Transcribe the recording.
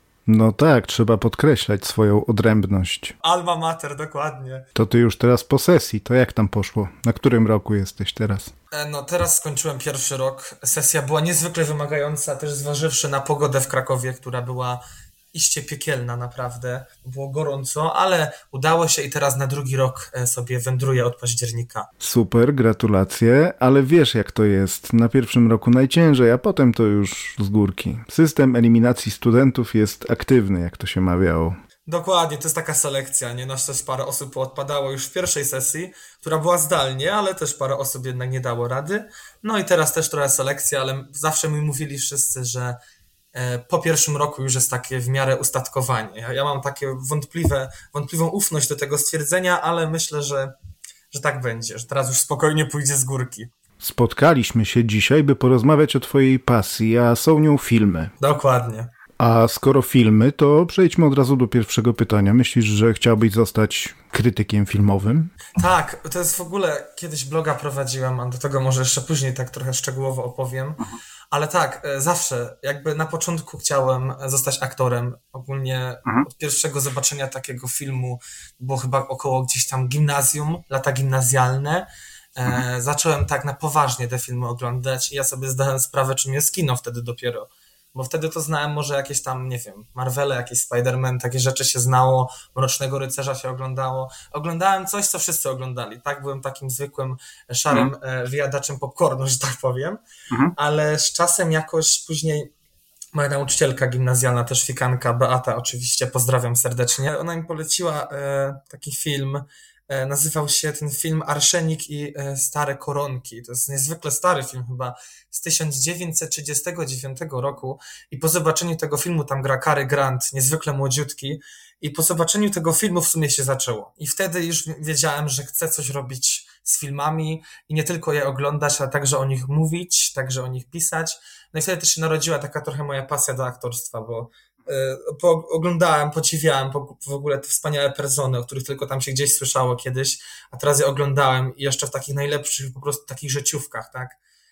No tak, trzeba podkreślać swoją odrębność. Alma mater, dokładnie. To ty już teraz po sesji, to jak tam poszło? Na którym roku jesteś teraz? E, no teraz skończyłem pierwszy rok. Sesja była niezwykle wymagająca, też zważywszy na pogodę w Krakowie, która była iście piekielna naprawdę. Było gorąco, ale udało się i teraz na drugi rok e, sobie wędruję od października. Super, gratulacje, ale wiesz jak to jest. Na pierwszym roku najciężej, a potem to już z górki. System eliminacji studentów jest aktywny, jak to się mawiało. Dokładnie, to jest taka selekcja, nie? Nasz też parę osób odpadało już w pierwszej sesji, która była zdalnie, ale też parę osób jednak nie dało rady. No i teraz też trochę selekcja, ale zawsze mi mówili wszyscy, że po pierwszym roku już jest takie w miarę ustatkowanie. Ja, ja mam takie wątpliwe, wątpliwą ufność do tego stwierdzenia, ale myślę, że, że tak będzie, że teraz już spokojnie pójdzie z górki. Spotkaliśmy się dzisiaj, by porozmawiać o Twojej pasji, a są nią filmy. Dokładnie. A skoro filmy, to przejdźmy od razu do pierwszego pytania. Myślisz, że chciałbyś zostać krytykiem filmowym? Tak, to jest w ogóle, kiedyś bloga prowadziłem, a do tego może jeszcze później tak trochę szczegółowo opowiem. Ale tak, e, zawsze, jakby na początku chciałem zostać aktorem. Ogólnie mhm. od pierwszego zobaczenia takiego filmu było chyba około gdzieś tam gimnazjum, lata gimnazjalne. E, mhm. zacząłem tak na poważnie te filmy oglądać i ja sobie zdałem sprawę, czym jest kino wtedy dopiero bo wtedy to znałem może jakieś tam, nie wiem, Marvele, jakieś Spider-Man, takie rzeczy się znało, Mrocznego Rycerza się oglądało. Oglądałem coś, co wszyscy oglądali, tak? Byłem takim zwykłym, szarym mhm. E, wyjadaczem popcornu, że tak powiem, mhm. ale z czasem jakoś później moja nauczycielka gimnazjalna, też fikanka, Beata oczywiście, pozdrawiam serdecznie, ona mi poleciła e, taki film, E, nazywał się ten film Arszenik i e, Stare Koronki. To jest niezwykle stary film, chyba z 1939 roku. I po zobaczeniu tego filmu tam gra Cary Grant, niezwykle młodziutki. I po zobaczeniu tego filmu w sumie się zaczęło. I wtedy już wiedziałem, że chcę coś robić z filmami i nie tylko je oglądać, ale także o nich mówić, także o nich pisać. No i wtedy też się narodziła taka trochę moja pasja do aktorstwa, bo E, oglądałem, podziwiałem po, w ogóle te wspaniałe persony, o których tylko tam się gdzieś słyszało kiedyś, a teraz je oglądałem i jeszcze w takich najlepszych, po prostu takich życiówkach, tak?